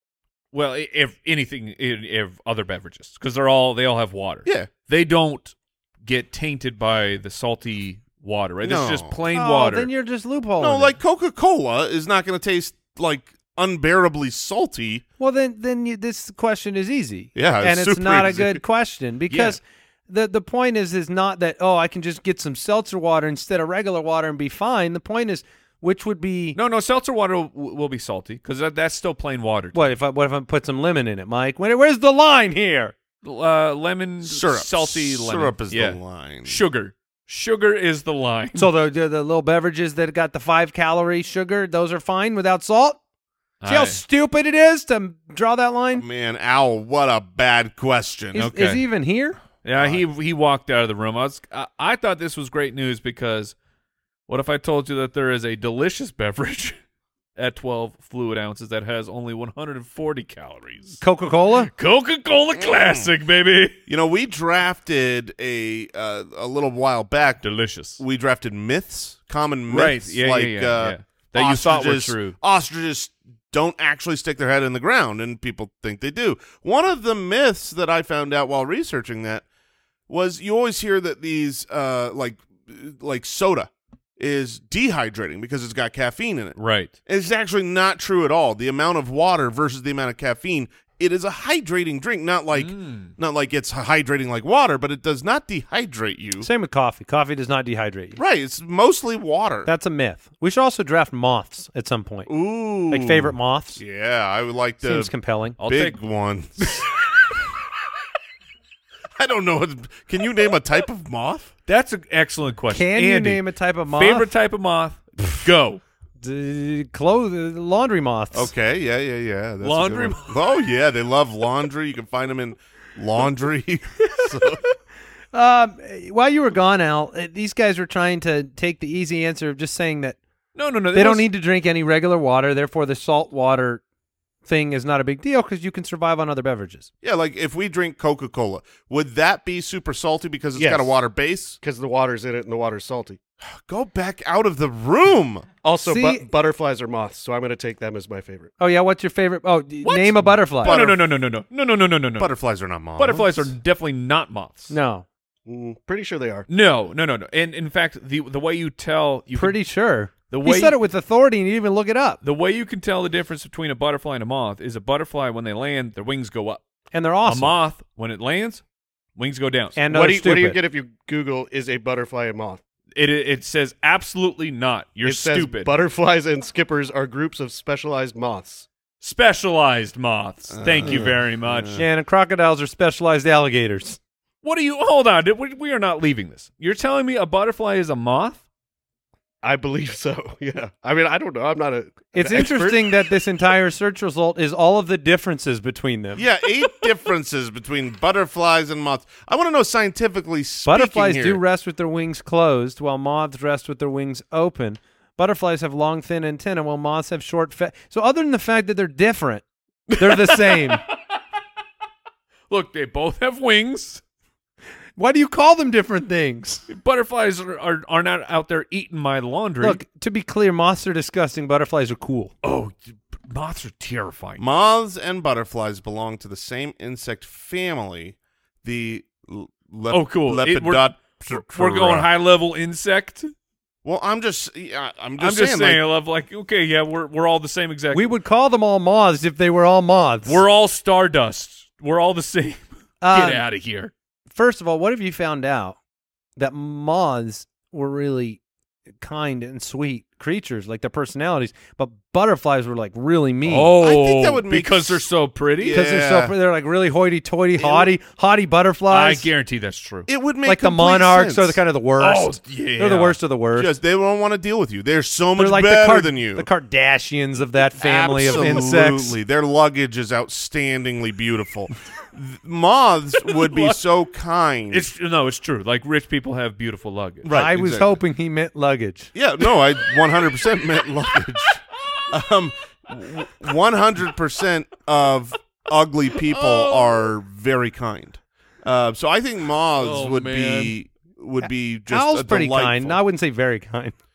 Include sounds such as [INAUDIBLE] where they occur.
well, i- if anything, i- if other beverages, because they're all they all have water. yeah they don't get tainted by the salty water, right? This is No. just plain Oh, water. Then you're just loopholing. no it. like coca-cola is not going to taste like unbearably salty well, then then you, this question is easy. Yeah, it's and it's super not easy. a good question because the the point is is not that oh I can just get some seltzer water instead of regular water and be fine. The point is which would be no, no, seltzer water will, will be salty because that, that's still plain water. what if I what if I put some lemon in it, Mike? Where, where's the line here? Uh, lemon syrup salty lemon. syrup is yeah. the line Sugar, sugar is the line. So the, the the little beverages that got the five calorie sugar, those are fine without salt. See how I- stupid it is to draw that line. Man, owl, what a bad question. Is, okay. is he even here? Yeah, he he walked out of the room. I was I, I thought this was great news because what if I told you that there is a delicious [LAUGHS] beverage at 12 fluid ounces that has only 140 calories? Coca [LAUGHS] Cola. Coca-Cola Mm. Classic, baby. You know, we drafted a uh, a little while back. Delicious. We drafted myths, common myths, Right, yeah, yeah, like yeah, uh, yeah. That you thought were ostriches- true. Ostriches don't actually stick their head in the ground, and people think they do. One of the myths that I found out while researching that was you always hear that these uh, like like soda is dehydrating because it's got caffeine in it. Right. It's actually not true at all. The amount of water versus the amount of caffeine, it is a hydrating drink, not like Mm. not like it's hydrating like water, but it does not dehydrate you. Same with coffee. Coffee does not dehydrate you. Right, it's mostly water. That's a myth. We should also draft moths at some point. Ooh. Like favorite moths. Yeah, I would like the Seems compelling. I'll big take one. [LAUGHS] I don't know. what- Can you name a type of moth? That's an excellent question. Can you name a type of moth? favorite type of moth? Go. D- clothes, laundry moths. Okay, yeah, yeah, yeah. that's a good Laundry one. Oh yeah, they love laundry. You can find them in laundry. [LAUGHS] Um, while you were gone, Al, uh, these guys were trying to take the easy answer of just saying that No, no, no. they that don't was- need to drink any regular water. Therefore, the salt water thing is not a big deal because you can survive on other beverages. Yeah, like if we drink Coca Cola, would that be super salty because it's Yes. got a water base? because the water's in it and the water's salty. Go back out of the room. Also, See- bu- butterflies are moths, so I'm going to take them as my favorite. Oh yeah, what's your favorite? Oh, d- What? name a butterfly. No, no, no, no, no, no. No, no, no, no, no, no. Butterflies are not moths. Butterflies are definitely not moths. no, Mm, pretty sure they are. No, no, no, no. And in fact, the the way you tell you can pretty sure. The he way- said it with authority, and you didn't even look it up. The way you can tell the difference between a butterfly and a moth is a butterfly when they land, their wings go up. And they're awesome. A moth when it lands, wings go down. And they're what, do you, what do you stupid. get if you Google is a butterfly a moth? it it says absolutely not. You're it says stupid. butterflies and skippers are groups of specialized moths. Specialized moths. Thank you very much. And crocodiles are specialized alligators. What are you? Hold on. dude, We, we are not leaving this. You're telling me a butterfly is a moth? I believe so. Yeah. I mean, I don't know. I'm not a. It's an expert. interesting that this entire search result is all of the differences between them. Yeah, eight differences between butterflies and moths. I want to know scientifically speaking Butterflies here. do rest with their wings closed, while moths rest with their wings open. Butterflies have long, thin antennae, while moths have short, fat. So, other than the fact that they're different, they're the [LAUGHS] same. Look, they both have wings. Why do you call them different things? Butterflies are, are, are not out there eating my laundry. Look, to be clear, moths are disgusting. Butterflies are cool. oh, you- moths are terrifying. Moths and butterflies belong to the same insect family, the l- lep- Oh, cool. It- we're- Lepidoptera. We're- We're going high level insect. Well, I'm just, yeah, I'm I'm just just saying, like, saying, I love like okay, yeah, we're we're all the same exact. We would call them all moths if they were all moths. we're all stardust. We're all the same. [LAUGHS] Um, Get out of here. First of all, what have you found out that moths were really kind and sweet creatures, like their personalities, but butterflies were like really mean. Oh, I think that would make because s- they're so pretty. Yeah. because they're so they're like really hoity-toity, haughty, haughty I butterflies. guarantee that's true. it would make like the complete monarchs sense. are the kind of the worst. Oh, yeah. They're the worst of the worst. Just they don't want to deal with you. They're so much they're like better the, Kar- than you. the Kardashians of that family Absolutely. of insects. Their luggage is outstandingly beautiful. Th- Moths would be so kind. It's no, it's true. Like rich people have beautiful luggage. Right, I was exactly. hoping he meant luggage. yeah, no, I 100% meant luggage. Um, w- 100% of ugly people are very kind. Uh, so I think moths Oh, would man. be would be just Owl's a pretty delightful. kind. I wouldn't say very kind.